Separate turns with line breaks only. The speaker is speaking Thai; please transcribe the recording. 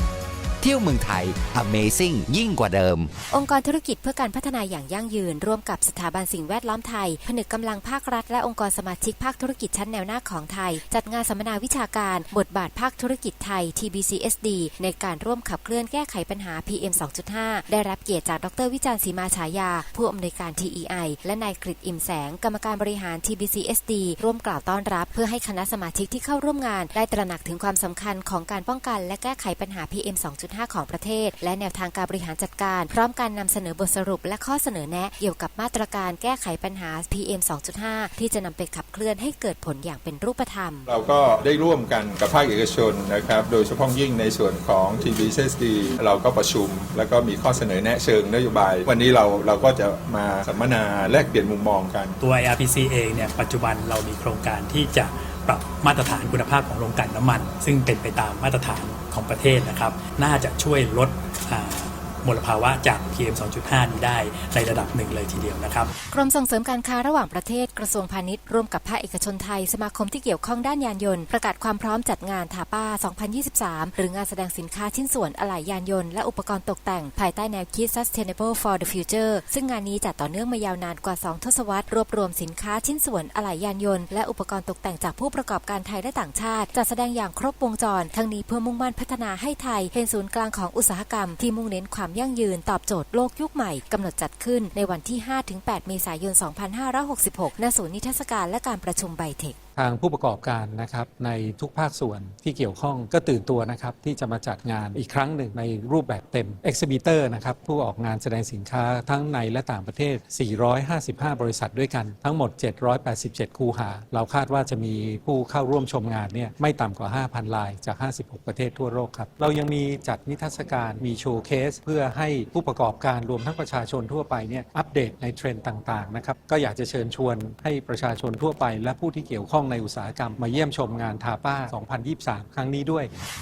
ที่ที่ยวเมืองไทย Amazing ยิ่งกว่าเดิม
องค์กรธุรกิจเพื่อการพัฒนาอย่างยั่งยืน ร่วมกับสถาบันสิ่งแวดล้อมไทย ผนึกกำลังภาครัฐ และองค์กรสมาชิกภาคธุรกิจชั้นแนวหน้าของไทย จัดงานสัมมนาวิชาการ บทบาทภาคธุรกิจไทย TBCSD ในการร่วมขับเคลื่อนแก้ไขปัญหา PM 2.5 ได้รับเกียรติจากดรวิจารณ์ศรีมาฉายา ผู้อำนวยการ TEI และนายกฤษอิ่มแสง กรรมการบริหาร TBCSD ร่วมกล่าวต้อนรับ เพื่อให้คณะสมาชิกที่เข้าร่วมงาน ได้ตระหนักถึงความสำคัญของการป้องกัน และแก้ไขปัญหา PM 2.5ของประเทศ และแนวทางการบริหารจัดการ พร้อมการนำเสนอบทสรุปและข้อเสนอแนะเกี่ยวกับมาตรการแก้ไขปัญหา PM 2.5 ที่จะนำไปขับเคลื่อนให้เกิดผลอย่างเป็นรูปธรรม
เราก็ได้ร่วมกันกับภาคเอกชนนะครับ โดยเฉพาะยิ่งในส่วนของ TBCSD เราก็ประชุม แล้วก็มีข้อเสนอแนะเชิงนโยบาย วันนี้เราเราก็จะมาสัมมนาแลกเปลี่ยนมุมมองกัน
ตัว ARPC เองเนี่ยปัจจุบันเรามีโครงการที่จะ ปรับมาตรฐานคุณภาพของโรงกลั่นน้ำมัน ซึ่งเป็นไปตามมาตรฐานของประเทศนะครับ น่าจะช่วยลด มลภาวะจาก PM 2.5 นี้ได้ในระดับหนึ่งเลยทีเดียวนะครับ
กรมส่งเสริมการค้าระหว่างประเทศกระทรวงพาณิชย์ร่วมกับภาคเอกชนไทยสมาคมที่เกี่ยวข้องด้านยานยนต์ ประกาศความพร้อมจัดงานทาป้า 2023 หรืองานแสดงสินค้าชิ้นส่วนอะไหล่ยานยนต์และอุปกรณ์ตกแต่ง ภายใต้แนวคิด Sustainable for the Future ซึ่งงานนี้จัดต่อเนื่องมายาวนานกว่า 2 ทศวรรษรวบรวมสินค้าชิ้นส่วนอะไหล่ยานยนต์และอุปกรณ์ตกแต่งจากผู้ประกอบการไทยและต่างชาติจัดแสดงอย่างครบวงจร ทั้งนี้เพื่อมุ่งมั่นพัฒนาให้ไทยเป็นศูนย์กลางของอุตสาหกรรมที่มุ่งเน้นความยั่งยืนตอบโจทย์โลกยุคใหม่กำหนดจัดขึ้นในวันที่ 5-8 เมษายน 2566 ณ ศูนย์นิทรรศการและการประชุมไบเทค
ทางผู้ประกอบการนะครับในทุกภาคส่วนที่เกี่ยวข้องก็ตื่นตัวนะครับที่จะมาจัดงานอีกครั้งหนึ่งในรูปแบบเต็ม Exhibitor นะครับผู้ออกงานแสดงสินค้าทั้งในและต่างประเทศ 455 บริษัทด้วยกันทั้งหมด 787 คูหา เราคาดว่าจะมีผู้เข้าร่วมชมงานเนี่ยไม่ต่ำกว่า 5,000 ลายจาก 56 ประเทศทั่วโลกครับ เรายังมีจัดนิทรรศการมีโชว์เคส เพื่อให้ผู้ประกอบการรวมทั้งประชาชนทั่วไปเนี่ยอัปเดตในเทรนด์ต่างๆนะครับก็อยากจะเชิญชวนให้ประชาชนทั่วไปและผู้ที่เกี่ยวข้องในอุตสาหกรรมมาเยี่ยมชมงานทาป้า 2023 ครั้งนี้ด้วย